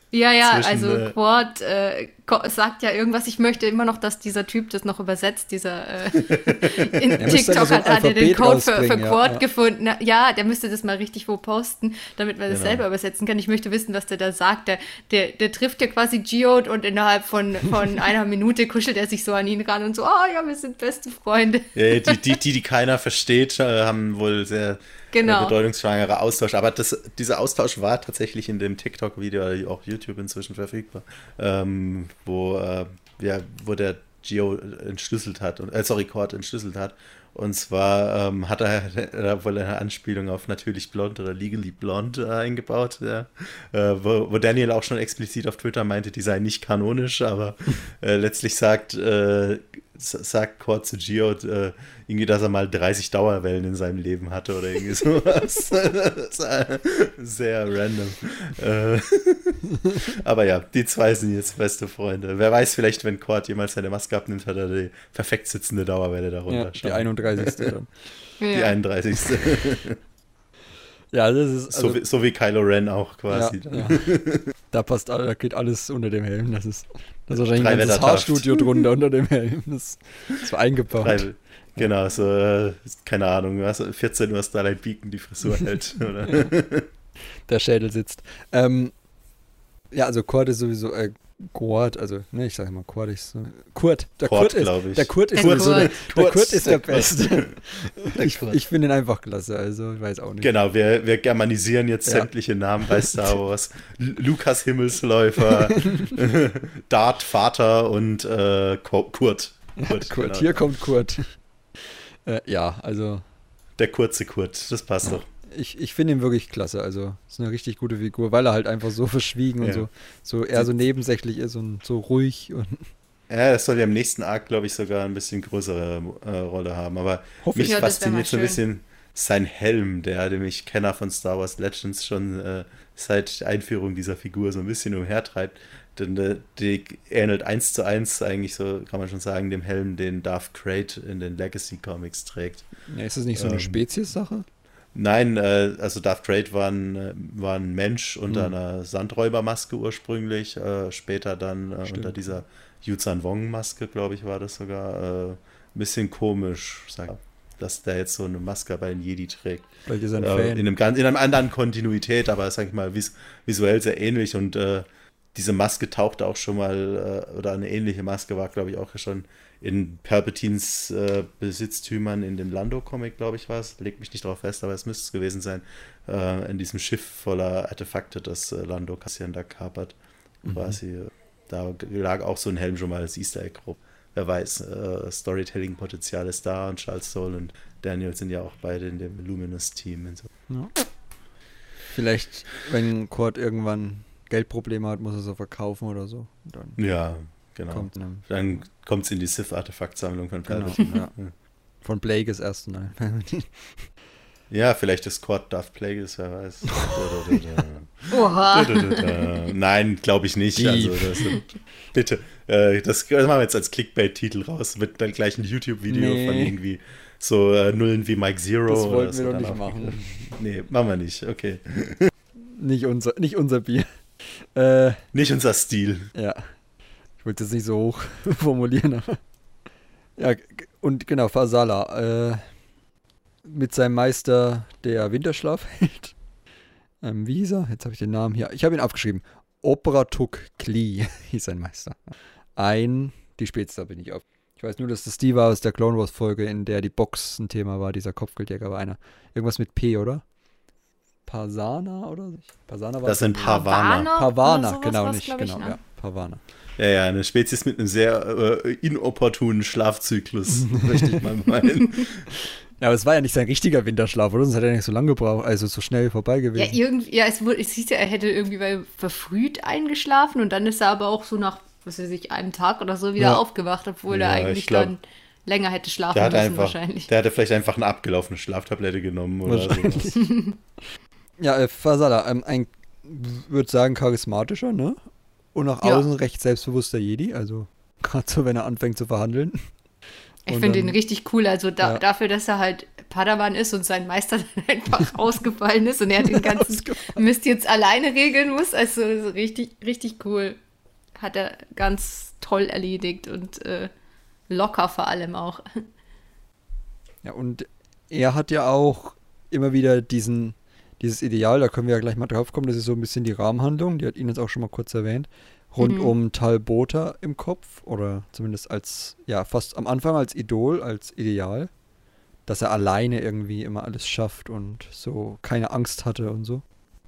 Ja, ja, Zwischen, also äh, Quad äh, sagt ja irgendwas. Ich möchte immer noch, dass dieser Typ das noch übersetzt. Dieser äh, in TikTok so hat er den Code für, für Quad ja, gefunden. Ja, der müsste das mal richtig wo posten, damit man das genau. selber übersetzen kann. Ich möchte wissen, was der da sagt. Der, der, der trifft ja quasi Geode und innerhalb von, von einer Minute kuschelt er sich so an ihn ran und so, oh ja, wir sind beste Freunde. Ja, die, die, die, die keiner versteht, äh, haben wohl sehr genau. bedeutungsschwangerer Austausch. Aber das, dieser Austausch war tatsächlich in dem TikTok-Video, auch YouTube inzwischen verfügbar, ähm, wo, äh, ja, wo der Gio entschlüsselt hat, und, äh, sorry, Cord entschlüsselt hat. Und zwar ähm, hat er wohl eine Anspielung auf natürlich blond oder legally blond äh, eingebaut, ja. äh, wo, wo, Daniel auch schon explizit auf Twitter meinte, die sei nicht kanonisch, aber äh, letztlich sagt, äh, sagt Cord zu Gio äh, irgendwie, dass er mal 30 Dauerwellen in seinem Leben hatte oder irgendwie sowas. Sehr random. Äh, aber ja, die zwei sind jetzt beste Freunde. Wer weiß, vielleicht, wenn Cord jemals seine Maske abnimmt, hat er die perfekt sitzende Dauerwelle darunter. Ja, die 31. dann. Die 31. Ja, das ist. Also, so, wie, so, wie, Kylo Ren auch quasi. Ja, ja. Da passt, da geht alles unter dem Helm. Das ist, das ist wahrscheinlich ein ganzes Haarstudio drunter unter dem Helm. Das, das war eingebaut. Drei, genau, so, äh, keine Ahnung, was, 14 Uhr Starlight Beacon die Frisur hält. Oder? Der Schädel sitzt. Ähm, ja, also Cord ist sowieso, äh, Kurt, also, ne, ich sage immer Kurt, ich so, Kurt, der Kurt, Kurt ist, ich. der Kurt ist, Kurt. So, der, der Kurt ist der, der Beste. ich, ich finde ihn einfach klasse, also, ich weiß auch nicht. Genau, wir, wir germanisieren jetzt ja. sämtliche Namen bei Star Wars. Lukas Himmelsläufer, Dart Vater und äh, Kurt. Kurt, Kurt genau. hier kommt Kurt. Äh, ja, also. Der kurze Kurt, das passt ja. doch ich, ich finde ihn wirklich klasse. Also, ist eine richtig gute Figur, weil er halt einfach so verschwiegen ja. und so, so eher so nebensächlich ist und so ruhig. Und ja, das soll ja im nächsten Arc, glaube ich, sogar ein bisschen größere äh, Rolle haben. Aber Hoffe mich fasziniert so ein bisschen sein Helm, der, dem ich Kenner von Star Wars Legends schon äh, seit Einführung dieser Figur so ein bisschen umhertreibt. Denn äh, die ähnelt eins zu eins eigentlich so, kann man schon sagen, dem Helm, den Darth Crate in den Legacy Comics trägt. Ja, ist das nicht so eine ähm, Spezies-Sache? Nein, äh, also Darth Crate war ein, äh, war ein Mensch unter mhm. einer Sandräubermaske ursprünglich, äh, später dann äh, unter dieser Yuzhan Wong-Maske, glaube ich, war das sogar. Äh, ein bisschen komisch, sag, dass der jetzt so eine Maske bei einem Jedi trägt. Vielleicht ist er ein äh, Fan. In einem, in einem anderen Kontinuität, aber sag ich mal, vis visuell sehr ähnlich und diese Maske tauchte auch schon mal, oder eine ähnliche Maske war, glaube ich, auch schon in Palpatines äh, Besitztümern in dem Lando-Comic, glaube ich, war es. Legt mich nicht darauf fest, aber es müsste es gewesen sein. Äh, in diesem Schiff voller Artefakte, das äh, Lando Cassian da kapert. Mhm. Quasi. Da lag auch so ein Helm schon mal als Easter Egg rum. Wer weiß, äh, Storytelling-Potenzial ist da und Charles Soule und Daniel sind ja auch beide in dem Luminous-Team. So. Ja. Vielleicht, wenn Cord irgendwann Geldprobleme hat, muss er so verkaufen oder so. Dann ja, Genau. Kommt Dann kommt es in die Sith-Artefaktsammlung von genau, Palpatine. Genau, ja. Von Plagueis erst, nein. ja, vielleicht ist Quad Darth Plagueis, wer weiß. Oha. Nein, glaube ich nicht. Also, das, bitte, äh, das, das, machen wir jetzt als Clickbait-Titel raus mit dann gleich ein YouTube-Video nee. von irgendwie so äh, Nullen wie Mike Zero. Das wollten wir doch nicht machen. Nee, machen wir nicht, okay. nicht, unser, nicht unser Bier. Äh, nicht unser Stil. Ja. Ich wollte es nicht so hoch formulieren, aber. Ja, und genau, Fasala. Äh, mit seinem Meister, der Winterschlaf hält. Ähm, wie hieß er? Jetzt habe ich den Namen hier. Ich habe ihn aufgeschrieben. Opratuk Kli hieß sein Meister. Ein, die Spätster bin ich auf. Ich weiß nur, dass das die war aus der Clone Wars Folge, in der die Box ein Thema war. Dieser Kopfgeldjäger war einer. Irgendwas mit P, oder? Pasana oder so? Pasana war das sind Pavana. Pavana, genau nicht, genau, ne? ja. Pavana. Ja, ja, eine Spezies mit einem sehr äh, inopportunen Schlafzyklus, möchte ich mal meinen. Ja, aber es war ja nicht sein richtiger Winterschlaf, oder? Sonst hat er nicht so lange gebraucht, also so schnell vorbei gewesen. Ja, irgendwie, ja, es, es hieß ja, er hätte irgendwie verfrüht eingeschlafen und dann ist er aber auch so nach, was weiß ich, einem Tag oder so wieder ja. aufgewacht, obwohl ja, er eigentlich glaub, dann länger hätte schlafen müssen einfach, wahrscheinlich. Der hatte vielleicht einfach eine abgelaufene Schlaftablette genommen oder so. ja, äh, Fasala, ähm, ein, würde sagen, charismatischer, ne? Und nach ja. außen recht selbstbewusster Jedi, also gerade so, wenn er anfängt zu verhandeln. Ich finde ihn richtig cool, also da, ja. dafür, dass er halt Padawan ist und sein Meister dann einfach ausgefallen ist und er den ganzen Mist jetzt alleine regeln muss, also richtig, richtig cool. Hat er ganz toll erledigt und äh, locker vor allem auch. Ja, und er hat ja auch immer wieder diesen dieses Ideal, da können wir ja gleich mal drauf kommen, das ist so ein bisschen die Rahmenhandlung, die hat Ihnen jetzt auch schon mal kurz erwähnt, rund mhm. um Talbota im Kopf oder zumindest als, ja, fast am Anfang als Idol, als Ideal, dass er alleine irgendwie immer alles schafft und so keine Angst hatte und so.